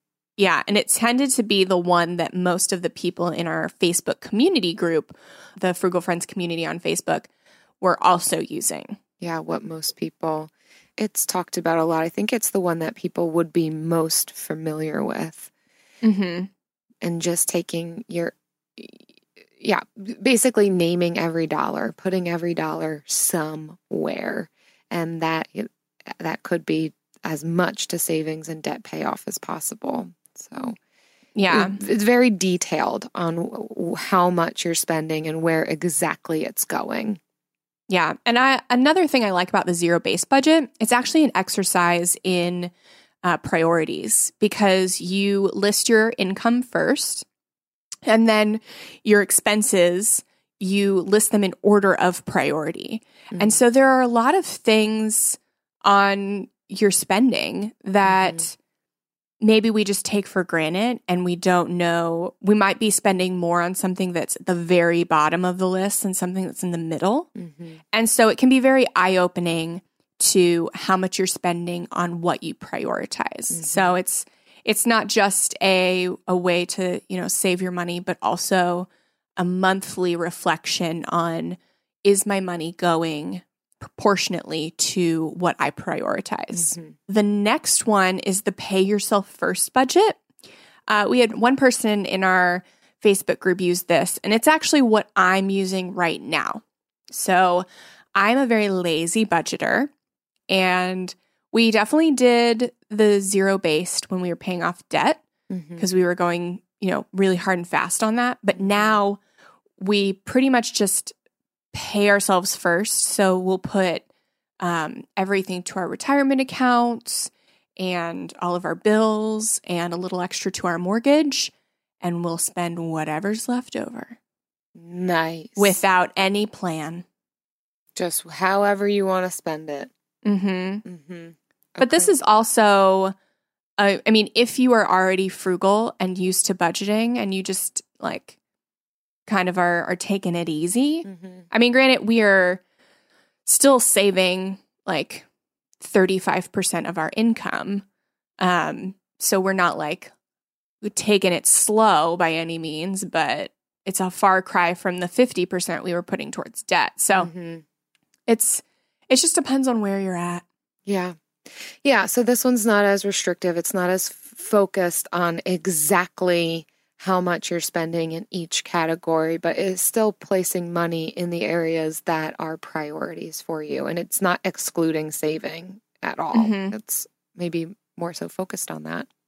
Yeah, and it tended to be the one that most of the people in our Facebook community group, the Frugal Friends community on Facebook, were also using. Yeah, what most people it's talked about a lot. I think it's the one that people would be most familiar with, Mm-hmm. and just taking your yeah, basically naming every dollar, putting every dollar somewhere, and that that could be as much to savings and debt payoff as possible. So Yeah. it's very detailed on how much you're spending and where exactly it's going. Yeah. And I another thing I like about the zero based budget, it's actually an exercise in uh, priorities because you list your income first and then your expenses, you list them in order of priority. Mm-hmm. And so there are a lot of things on your spending that mm-hmm. maybe we just take for granted and we don't know. We might be spending more on something that's at the very bottom of the list than something that's in the middle. Mhm. And so it can be very eye opening to how much you're spending on what you prioritize. Mm-hmm. So it's it's not just a a way to, you know, save your money, but also a monthly reflection on is my money going proportionately to what I prioritize. Mhm. The next one is the pay yourself first budget. Uh, we had one person in our Facebook group use this, and it's actually what I'm using right now. So I'm a very lazy budgeter, and we definitely did the zero based when we were paying off debt Mhm. because we were going, you know, really hard and fast on that. But now we pretty much just pay ourselves first. So we'll put um, everything to our retirement accounts and all of our bills and a little extra to our mortgage, and we'll spend whatever's left over Nice. without any plan. just however you want to spend it. Mm hmm. Mm-hmm. But this is also uh, I mean, if you are already frugal and used to budgeting and you just like kind of are, are taking it easy, Mm-hmm. I mean, granted, we are still saving like 35% of our income. Um, so we're not like taking it slow by any means, but it's a far cry from the 50% we were putting towards debt. So hmm it's, it just depends on where you're at. Yeah. Yeah. So this one's not as restrictive. It's not as focused on exactly how much you're spending in each category, but it's still placing money in the areas that are priorities for you. And it's not excluding saving at all. Mhm. It's maybe more so focused on that.